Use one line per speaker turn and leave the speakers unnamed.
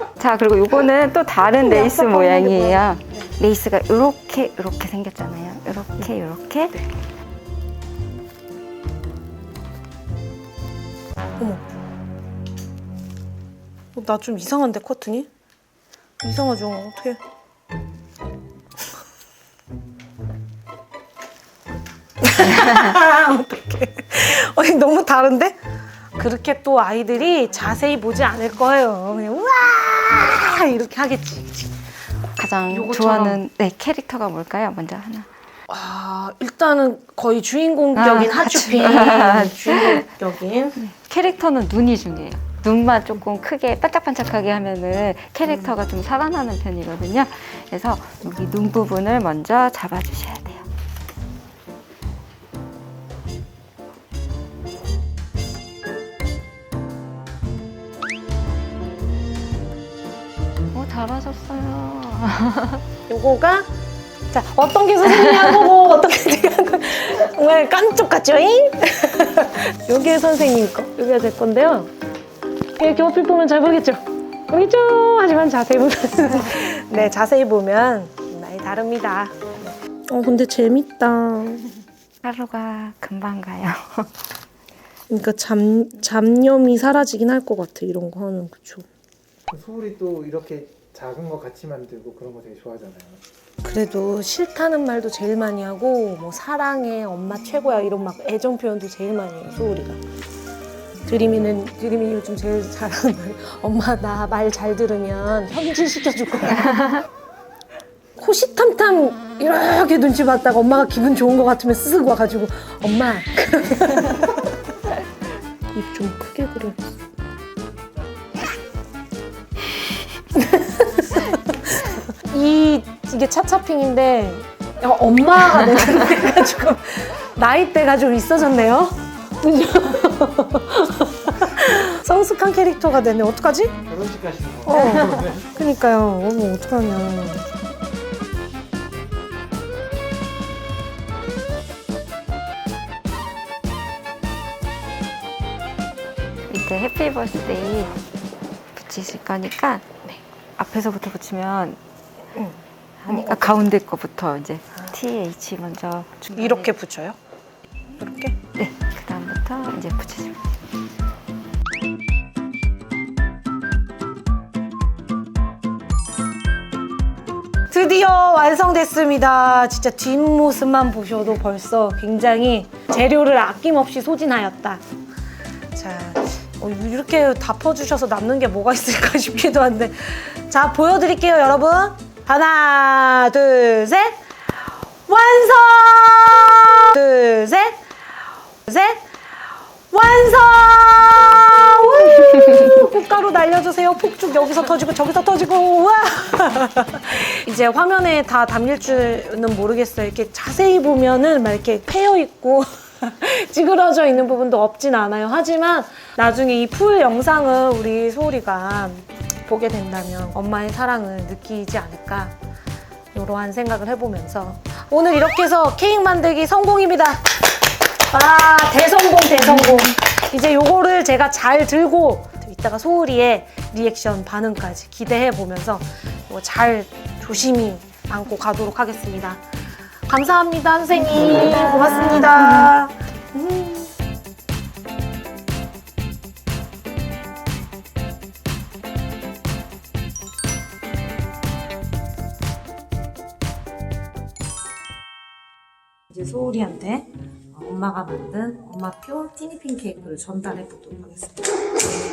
자, 그리고 요거는 또 다른
네,
레이스
아까
모양이에요. 레이스가 이렇게 이렇게 생겼잖아요. 이렇게 이렇게.
어머. 어, 나좀 이상한데, 커튼이? 이상하죠? 어떻게? 어떡해. 아니, 너무 다른데? 그렇게 또 아이들이 자세히 보지 않을 거예요. 그냥 우와! 이렇게 하겠지.
가장
요거처럼.
좋아하는 네, 캐릭터가 뭘까요? 먼저 하나.
아, 일단은 거의 주인공격인
아,
하츄핑.
하츄.
주인공격인.
캐릭터는 눈이 중요해요. 눈만 조금 크게 반짝반짝하게 하면은 캐릭터가 좀 살아나는 편이거든요. 그래서 여기 눈 부분을 먼저 잡아주셔야 돼요. 잘하셨어요.
요거가 자 어떤 게 선생님이 한 거고 어떤 게 제가. 정말 깜짝 같죠? 잉? 요게 선생님 거 요게 제 건데요 이렇게 어필 보면 잘 보겠죠? 보이죠? 하지만 자세히 보면 네 자세히 보면 많이 다릅니다 어 근데 재밌다
하루가 금방 가요.
그러니까 잡, 잡념이 사라지긴 할 것 같아 이런 거 하는 그쵸
소울이 또 이렇게 작은 거 같이 만들고 그런 거 되게 좋아하잖아요.
그래도 싫다는 말도 제일 많이 하고 뭐 사랑해 엄마 최고야 이런 막 애정 표현도 제일 많이 해요 소울이가. 드림이는 드림이 요즘 제일 잘하는 말 엄마 나 말 잘 들으면 현질 시켜줄 거야. 호시탐탐 이렇게 눈치 봤다가 엄마가 기분 좋은 것 같으면 쓱 와가지고 엄마! 입 좀 크게 그려야겠어 이 이게 차차핑인데 약간 엄마가 돼가지고 나이대가 좀 있어졌네요. 그죠? 성숙한 캐릭터가 되네. 어떡하지?
결혼식 가시는 거.
어. 그니까요. 어머 어떡하냐.
이제 해피 버스데이 붙이실 거니까 네. 앞에서부터 붙이면 하니까 가운데 거부터 이제 TH 먼저 중간에-
이렇게 붙여요? 이렇게?
네 그다음부터 이제 돼요.
드디어 완성됐습니다. 진짜 뒷모습만 보셔도 벌써 굉장히 재료를 아낌없이 소진하였다. 자, 어, 이렇게 다 퍼주셔서 남는 게 뭐가 있을까 싶기도 한데. 자, 보여드릴게요, 여러분. 하나, 둘, 셋. 완성! 둘, 셋. 셋. 완성! 우! 꽃가루 날려주세요. 폭죽 여기서 터지고 저기서 터지고 우와! 이제 화면에 다 담길 줄은 모르겠어요. 이렇게 자세히 보면은 막 이렇게 패여 있고 찌그러져 있는 부분도 없진 않아요. 하지만 나중에 이 풀 영상을 우리 소울이가 보게 된다면 엄마의 사랑을 느끼지 않을까? 이러한 생각을 해보면서 오늘 이렇게 해서 케이크 만들기 성공입니다. 아 대성공 대성공. 이제 요거를 제가 잘 들고 이따가 소울이의 리액션 반응까지 기대해 보면서 이거 잘 조심히 안고 가도록 하겠습니다. 감사합니다 선생님. 고맙습니다 소울이한테 엄마가 만든 엄마표 티니핑 케이크를 전달해 보도록 하겠습니다.